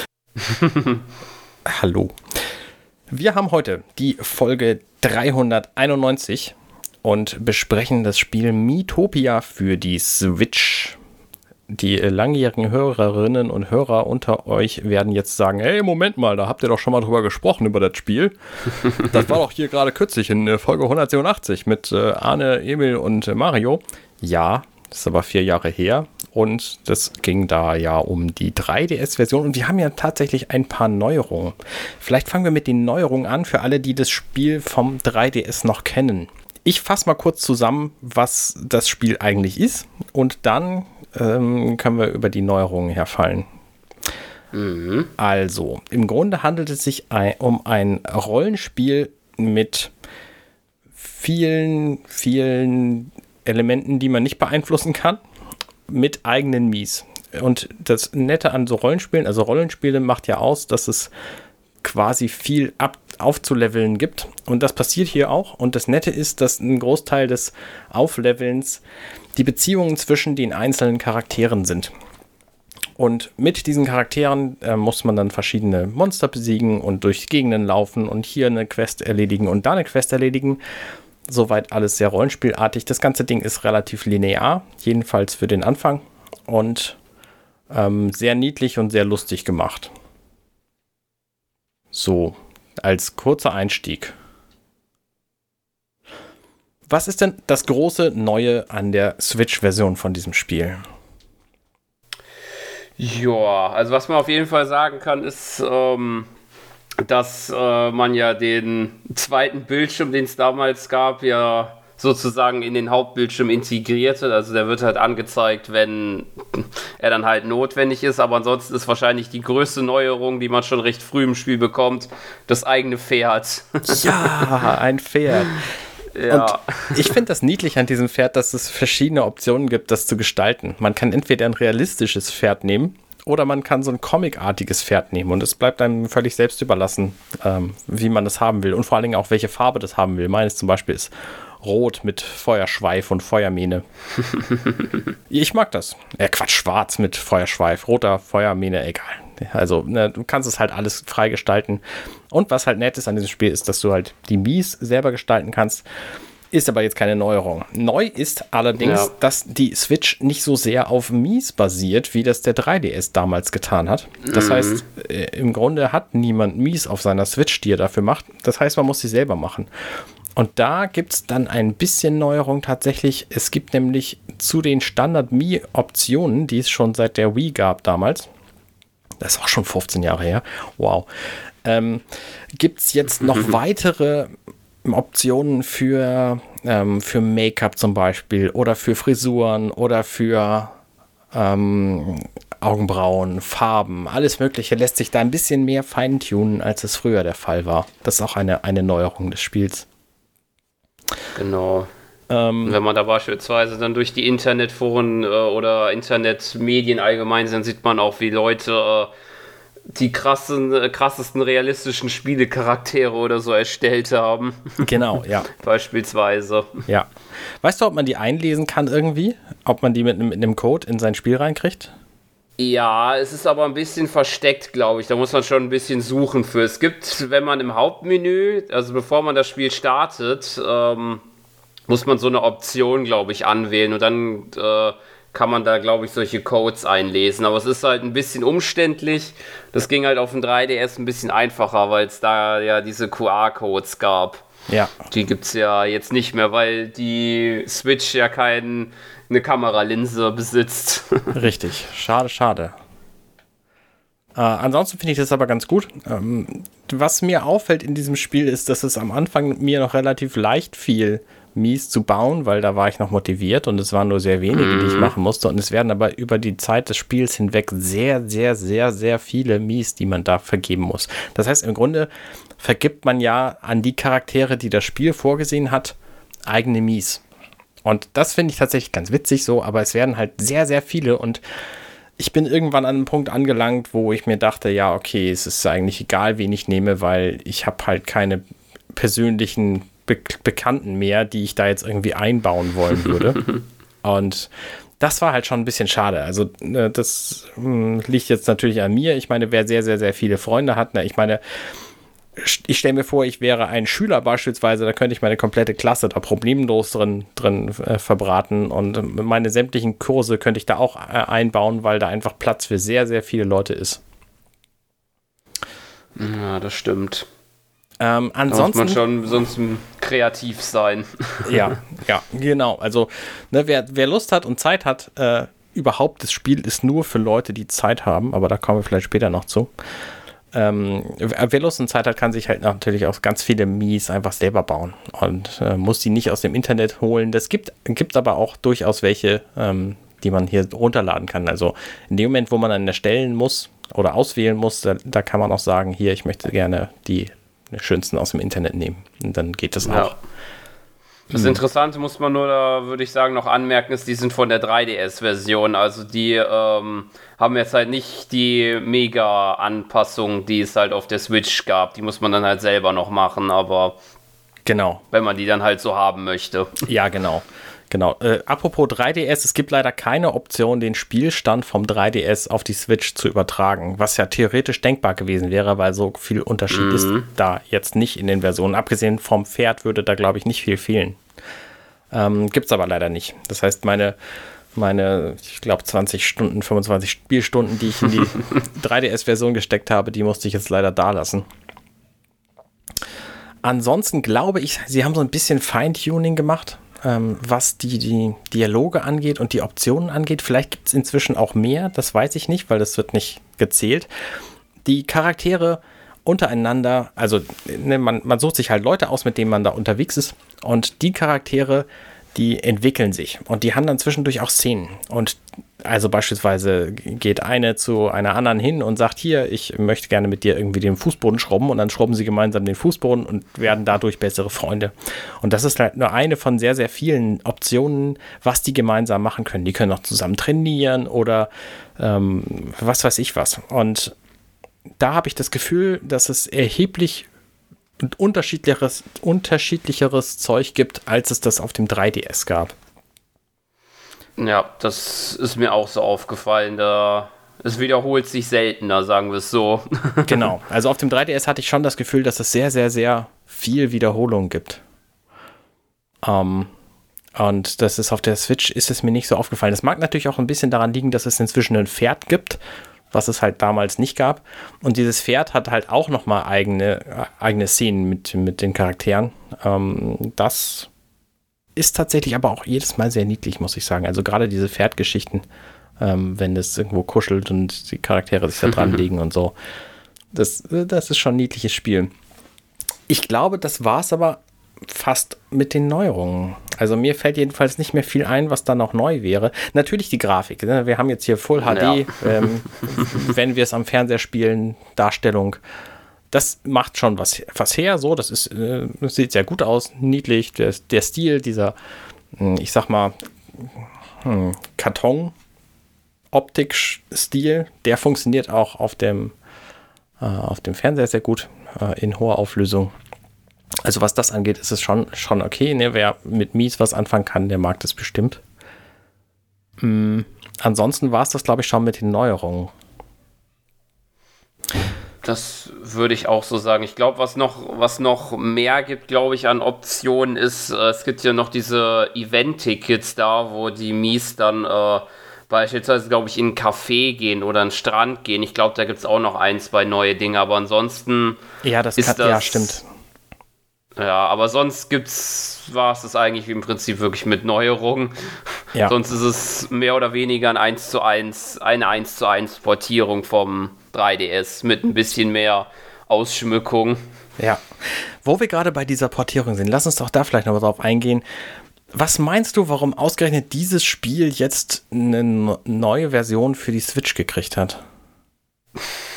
Hallo. Wir haben heute die Folge 391 und besprechen das Spiel Miitopia für die Switch die langjährigen Hörerinnen und Hörer unter euch werden jetzt sagen, hey, Moment mal, da habt ihr doch schon mal drüber gesprochen, über das Spiel. das war doch hier gerade kürzlich in äh, Folge 187 mit äh, Arne, Emil und äh, Mario. Ja, das ist aber vier Jahre her und das ging da ja um die 3DS-Version und wir haben ja tatsächlich ein paar Neuerungen. Vielleicht fangen wir mit den Neuerungen an für alle, die das Spiel vom 3DS noch kennen. Ich fasse mal kurz zusammen, was das Spiel eigentlich ist und dann ähm, können wir über die Neuerungen herfallen. Mhm. Also, im Grunde handelt es sich ein, um ein Rollenspiel mit vielen, vielen Elementen, die man nicht beeinflussen kann, mit eigenen Mies. Und das Nette an so Rollenspielen, also Rollenspiele macht ja aus, dass es quasi viel ab, aufzuleveln gibt. Und das passiert hier auch. Und das Nette ist, dass ein Großteil des Auflevelns die Beziehungen zwischen den einzelnen Charakteren sind. Und mit diesen Charakteren äh, muss man dann verschiedene Monster besiegen und durch Gegenden laufen und hier eine Quest erledigen und da eine Quest erledigen. Soweit alles sehr rollenspielartig. Das ganze Ding ist relativ linear, jedenfalls für den Anfang. Und ähm, sehr niedlich und sehr lustig gemacht. So, als kurzer Einstieg. Was ist denn das große Neue an der Switch-Version von diesem Spiel? Ja, also was man auf jeden Fall sagen kann, ist, ähm, dass äh, man ja den zweiten Bildschirm, den es damals gab, ja sozusagen in den Hauptbildschirm integrierte. Also der wird halt angezeigt, wenn er dann halt notwendig ist. Aber ansonsten ist wahrscheinlich die größte Neuerung, die man schon recht früh im Spiel bekommt, das eigene Pferd. Ja, ein Pferd. Ja. Und ich finde das niedlich an diesem Pferd, dass es verschiedene Optionen gibt, das zu gestalten. Man kann entweder ein realistisches Pferd nehmen oder man kann so ein comicartiges Pferd nehmen und es bleibt einem völlig selbst überlassen, ähm, wie man das haben will und vor allen Dingen auch welche Farbe das haben will. Meines zum Beispiel ist rot mit Feuerschweif und Feuermähne. ich mag das. Äh, Quatsch, schwarz mit Feuerschweif, roter Feuermähne, egal. Also, ne, du kannst es halt alles freigestalten. Und was halt nett ist an diesem Spiel, ist, dass du halt die Mies selber gestalten kannst. Ist aber jetzt keine Neuerung. Neu ist allerdings, ja. dass die Switch nicht so sehr auf Mies basiert, wie das der 3DS damals getan hat. Das mhm. heißt, äh, im Grunde hat niemand Mies auf seiner Switch, die er dafür macht. Das heißt, man muss sie selber machen. Und da gibt es dann ein bisschen Neuerung tatsächlich. Es gibt nämlich zu den Standard-Mi-Optionen, die es schon seit der Wii gab damals, das ist auch schon 15 Jahre her, wow, ähm, gibt es jetzt noch weitere Optionen für, ähm, für Make-up zum Beispiel oder für Frisuren oder für ähm, Augenbrauen, Farben, alles Mögliche lässt sich da ein bisschen mehr feintunen, als es früher der Fall war. Das ist auch eine, eine Neuerung des Spiels. Genau. Ähm, Wenn man da beispielsweise dann durch die Internetforen äh, oder Internetmedien allgemein sind, sieht man auch, wie Leute äh, die krassen, äh, krassesten realistischen Spielecharaktere oder so erstellt haben. Genau, ja. beispielsweise. Ja. Weißt du, ob man die einlesen kann irgendwie? Ob man die mit, mit einem Code in sein Spiel reinkriegt? Ja, es ist aber ein bisschen versteckt, glaube ich. Da muss man schon ein bisschen suchen für. Es gibt, wenn man im Hauptmenü, also bevor man das Spiel startet, ähm, muss man so eine Option, glaube ich, anwählen und dann äh, kann man da, glaube ich, solche Codes einlesen. Aber es ist halt ein bisschen umständlich. Das ging halt auf dem 3DS ein bisschen einfacher, weil es da ja diese QR-Codes gab. Ja. Die gibt es ja jetzt nicht mehr, weil die Switch ja keinen eine Kameralinse besitzt. Richtig, schade, schade. Äh, ansonsten finde ich das aber ganz gut. Ähm, was mir auffällt in diesem Spiel ist, dass es am Anfang mir noch relativ leicht fiel, Mies zu bauen, weil da war ich noch motiviert und es waren nur sehr wenige, die ich mhm. machen musste. Und es werden aber über die Zeit des Spiels hinweg sehr, sehr, sehr, sehr viele Mies, die man da vergeben muss. Das heißt, im Grunde vergibt man ja an die Charaktere, die das Spiel vorgesehen hat, eigene Mies. Und das finde ich tatsächlich ganz witzig so, aber es werden halt sehr, sehr viele und ich bin irgendwann an einem Punkt angelangt, wo ich mir dachte, ja, okay, es ist eigentlich egal, wen ich nehme, weil ich habe halt keine persönlichen Be Bekannten mehr, die ich da jetzt irgendwie einbauen wollen würde. Und das war halt schon ein bisschen schade. Also ne, das hm, liegt jetzt natürlich an mir. Ich meine, wer sehr, sehr, sehr viele Freunde hat, ne, ich meine, ich stelle mir vor, ich wäre ein Schüler beispielsweise, da könnte ich meine komplette Klasse da problemlos drin, drin äh, verbraten und meine sämtlichen Kurse könnte ich da auch äh, einbauen, weil da einfach Platz für sehr, sehr viele Leute ist. Ja, das stimmt. Ähm, ansonsten da muss man schon sonst kreativ sein. ja, ja, genau. Also, ne, wer, wer Lust hat und Zeit hat, äh, überhaupt, das Spiel ist nur für Leute, die Zeit haben, aber da kommen wir vielleicht später noch zu. Ähm, wer Lust und Zeit hat, kann sich halt natürlich auch ganz viele Mies einfach selber bauen und äh, muss die nicht aus dem Internet holen. Das gibt, gibt aber auch durchaus welche, ähm, die man hier runterladen kann. Also in dem Moment, wo man dann erstellen muss oder auswählen muss, da, da kann man auch sagen, hier, ich möchte gerne die schönsten aus dem Internet nehmen. Und dann geht das ja. auch. Das hm. Interessante muss man nur, da würde ich sagen, noch anmerken, ist, die sind von der 3DS-Version. Also die ähm, haben jetzt halt nicht die Mega-Anpassung, die es halt auf der Switch gab. Die muss man dann halt selber noch machen, aber genau. Wenn man die dann halt so haben möchte. Ja, genau. Genau. Äh, apropos 3DS, es gibt leider keine Option, den Spielstand vom 3DS auf die Switch zu übertragen, was ja theoretisch denkbar gewesen wäre, weil so viel Unterschied mhm. ist da jetzt nicht in den Versionen. Abgesehen vom Pferd würde da, glaube ich, nicht viel fehlen. Ähm, gibt es aber leider nicht. Das heißt, meine, meine ich glaube, 20 Stunden, 25 Spielstunden, die ich in die 3DS-Version gesteckt habe, die musste ich jetzt leider da lassen. Ansonsten glaube ich, sie haben so ein bisschen Feintuning gemacht ähm, was die, die Dialoge angeht und die Optionen angeht. Vielleicht gibt es inzwischen auch mehr, das weiß ich nicht, weil das wird nicht gezählt. Die Charaktere untereinander, also ne, man, man sucht sich halt Leute aus, mit denen man da unterwegs ist und die Charaktere die entwickeln sich und die haben dann zwischendurch auch Szenen. Und also beispielsweise geht eine zu einer anderen hin und sagt, hier, ich möchte gerne mit dir irgendwie den Fußboden schrubben und dann schrubben sie gemeinsam den Fußboden und werden dadurch bessere Freunde. Und das ist halt nur eine von sehr, sehr vielen Optionen, was die gemeinsam machen können. Die können auch zusammen trainieren oder ähm, was weiß ich was. Und da habe ich das Gefühl, dass es erheblich unterschiedlicheres, unterschiedlicheres Zeug gibt, als es das auf dem 3DS gab. Ja, das ist mir auch so aufgefallen. Da es wiederholt sich seltener, sagen wir es so. genau. Also auf dem 3DS hatte ich schon das Gefühl, dass es sehr, sehr, sehr viel Wiederholung gibt. Ähm, und das ist auf der Switch ist es mir nicht so aufgefallen. Es mag natürlich auch ein bisschen daran liegen, dass es inzwischen ein Pferd gibt was es halt damals nicht gab. Und dieses Pferd hat halt auch nochmal eigene, eigene Szenen mit, mit den Charakteren. Ähm, das ist tatsächlich aber auch jedes Mal sehr niedlich, muss ich sagen. Also gerade diese Pferdgeschichten, ähm, wenn es irgendwo kuschelt und die Charaktere sich da dran legen und so. Das, das ist schon ein niedliches Spiel. Ich glaube, das war es aber fast mit den Neuerungen. Also mir fällt jedenfalls nicht mehr viel ein, was da noch neu wäre. Natürlich die Grafik. Ne? Wir haben jetzt hier Full HD, ja. ähm, wenn wir es am Fernseher spielen, Darstellung. Das macht schon was, was her. So, das ist, äh, das sieht sehr gut aus, niedlich. Der, der Stil, dieser, hm, ich sag mal, hm, Karton. Optik-Stil, der funktioniert auch auf dem, äh, auf dem Fernseher sehr gut äh, in hoher Auflösung. Also was das angeht, ist es schon, schon okay. Ne? Wer mit Mies was anfangen kann, der mag das bestimmt. Mhm. Ansonsten war es das, glaube ich, schon mit den Neuerungen. Das würde ich auch so sagen. Ich glaube, was noch, was noch mehr gibt, glaube ich, an Optionen ist, äh, es gibt ja noch diese Event-Tickets da, wo die Mies dann äh, beispielsweise, glaube ich, in einen Café gehen oder einen Strand gehen. Ich glaube, da gibt es auch noch ein, zwei neue Dinge, aber ansonsten. Ja, das ist kann, das, ja, stimmt. Ja, aber sonst gibt's, war es das eigentlich im Prinzip wirklich mit Neuerungen. Ja. Sonst ist es mehr oder weniger ein 1 zu 1, eine 1 zu 1 Portierung vom 3DS mit ein bisschen mehr Ausschmückung. Ja. Wo wir gerade bei dieser Portierung sind, lass uns doch da vielleicht noch drauf eingehen. Was meinst du, warum ausgerechnet dieses Spiel jetzt eine neue Version für die Switch gekriegt hat?